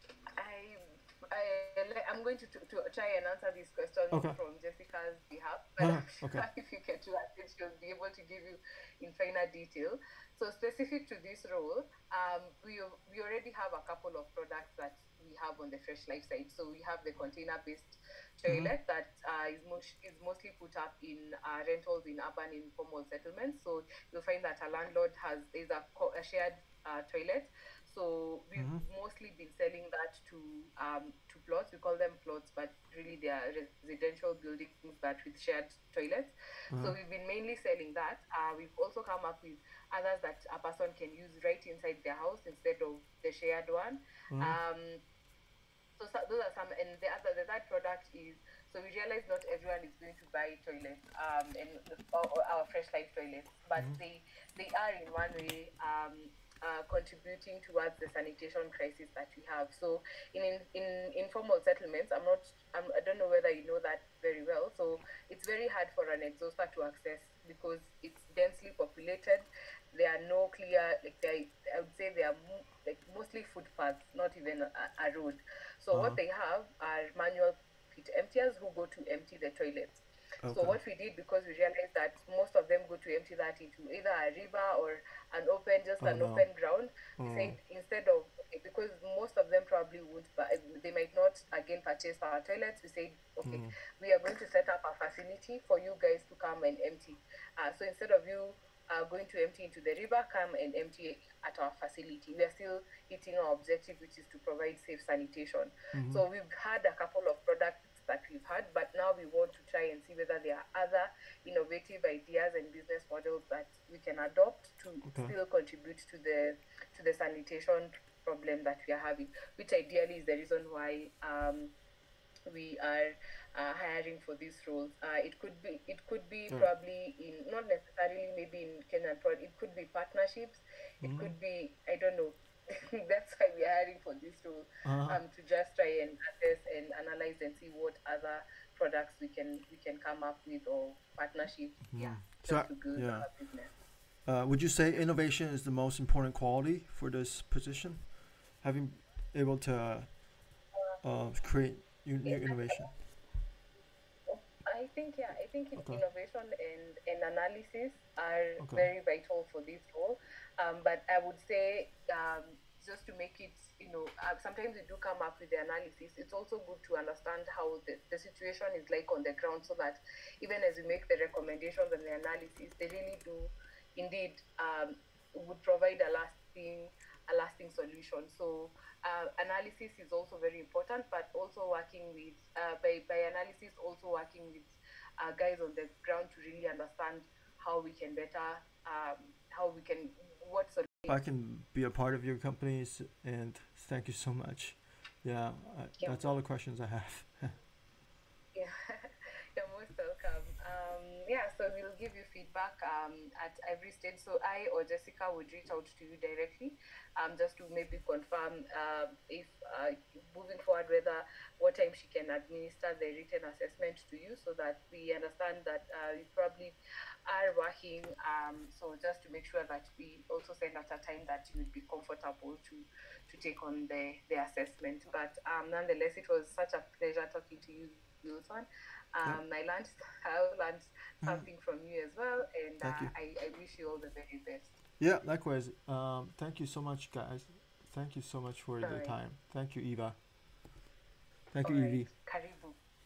I, I I'm going to, to, to try and answer this question Okay. from Jessica's behalf, but Uh-huh, sure okay. if you get to her, she'll be able to give you in finer detail. So specific to this role, um, we, we already have a couple of products that we have on the Fresh Life side. So we have the container-based toilet that uh, is, most, is mostly put up in uh, rentals in urban informal settlements. So you'll find that a landlord has is a, co- a shared uh, toilet. So we've mostly been selling that to um, to plots. We call them plots, but really they are residential buildings but with shared toilets. So we've been mainly selling that. Uh, we've also come up with others that a person can use right inside their house instead of the shared one. Um, so, so those are some, and the other, the third product is so we realize not everyone is going to buy toilets um, and or, or our fresh life toilets, but they they are in one way um, uh, contributing towards the sanitation crisis that we have. So in in, in informal settlements, I'm not I'm, I don't know whether you know that very well. So it's very hard for an exhauster to access because it's densely populated. There are no clear like there I would say they are mo- like mostly footpaths, not even a, a road. So what they have are manual pit emptiers who go to empty the toilets. So what we did because we realized that most of them go to empty that into either a river or an open, just Oh, an no. open ground. We Oh. said instead of because most of them probably won't, but they might not again purchase our toilets. We said okay, Mm. we are going to set up a facility for you guys to come and empty. Uh, so instead of you uh, going to empty into the river, come and empty at our facility. We are still hitting our objective, which is to provide safe sanitation. So we've had a couple of products that we've had, but now we want to try and see whether there are other innovative ideas and business models that we can adopt to Okay. still contribute to the to the sanitation problem that we are having, which ideally is the reason why um, we are uh, hiring for these roles. Uh, it could be it could be Yeah. probably in not necessarily maybe in Kenyan prod. It could be partnerships. It could be I don't know. That's why we are hiring for this role Uh-huh. um, to just try and assess and analyze and see what other products we can we can come up with or partnerships. Yeah, So, just to build yeah. business. Uh, would you say innovation is the most important quality for this position? Having able to uh, create new, new innovation. I think yeah, I think Okay. innovation and, and analysis are Okay. very vital for this role. Um, but I would say um, just to make it, you know, uh, sometimes we do come up with the analysis. It's also good to understand how the, the situation is like on the ground, so that even as we make the recommendations and the analysis, they really do indeed um, would provide a lasting a lasting solution. So uh, analysis is also very important, but also working with uh, by by analysis, also working with uh, guys on the ground to really understand how we can better um, how we can what solutions. I can be a part of your companies, and thank you so much. Yeah, I, Yeah. that's all the questions I have. Yeah, you're most welcome. Um, yeah, so we'll give you feedback um, at every stage. So I or Jessica would reach out to you directly, um, just to maybe confirm uh, if uh, moving forward whether what time she can administer the written assessment to you, so that we understand that uh, you probably are working. Um, so just to make sure that we also send at a time that you would be comfortable to to take on the the assessment. But um, nonetheless, it was such a pleasure talking to you. Wilson. Um, I learned I learned something from you as well, and uh, you. I, I wish you all the very best. Yeah, likewise. Um, thank you so much, guys. Thank you so much for the Alright. time. Thank you, Eva. Thank you, Alright. Evie. Karibu.